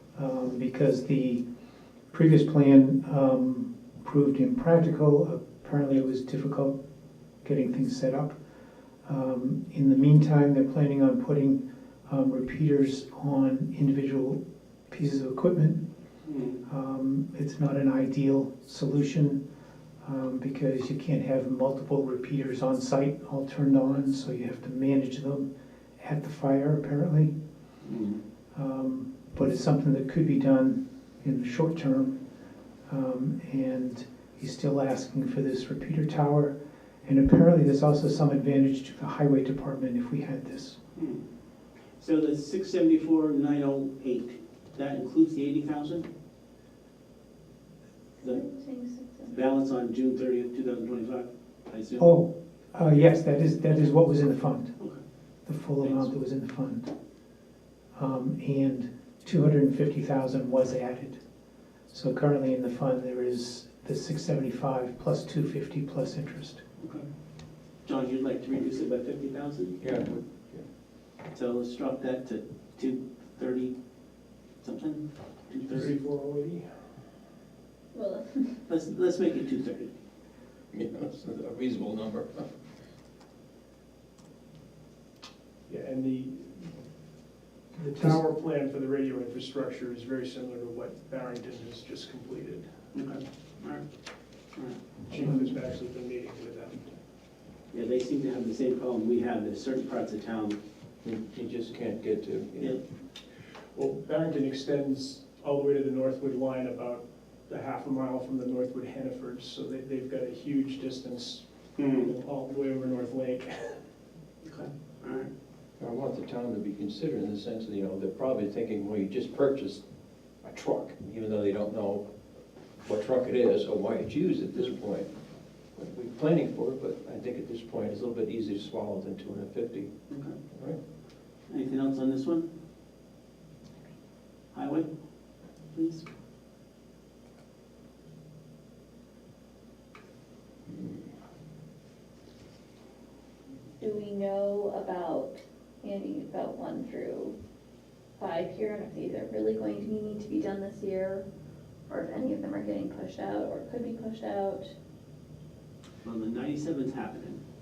um, because the previous plan, um, proved impractical. Apparently it was difficult getting things set up. Um, in the meantime, they're planning on putting, um, repeaters on individual pieces of equipment. Um, it's not an ideal solution, um, because you can't have multiple repeaters on site all turned on, so you have to manage them at the fire apparently. Um, But it's something that could be done in the short term. Um, And he's still asking for this repeater tower. And apparently, there's also some advantage to the highway department if we had this. So the six seventy-four, nine oh eight, that includes the eighty thousand? The balance on June thirtieth, two thousand twenty-five, I assume? Oh, uh, yes, that is, that is what was in the fund, Okay. the full amount that was in the fund. Um, And 250,000 was added. So currently in the fund, there is the 675 plus 250 plus interest. Okay. John, you'd like to reduce it by fifty thousand? Yeah, So let's drop that to two thirty something, two thirty? thirty-four oh eighty. Well, Let's, let's make it two thirty. Yeah, that's a reasonable number. Yeah, and the, the tower plan for the radio infrastructure is very similar to what Barrington has just completed. Okay, all right. All right. Chief has actually been meeting with them. Yeah, they seem to have the same problem we have, there's certain parts of town, You you just can't get to, you know, Well, Barrington extends all the way to the Northwood line about a half a mile from the Northwood Hannaford, so they, they've got a huge distance all the way over North Lake. Okay, all right. I want the town to be considered in the sense that, you know, they're probably thinking, well, you just purchased a truck, even though they don't know what truck it is or why it's used at this point. But We're planning for it, but I think at this point, it's a little bit easier to swallow than two hundred and fifty. Okay. Anything else on this one? Highway, please? do we know about, Andy, about one through five here, and if these are really going to need to be done this year? Or if any of them are getting pushed out or could be pushed out? Well, the ninety-seven's happening.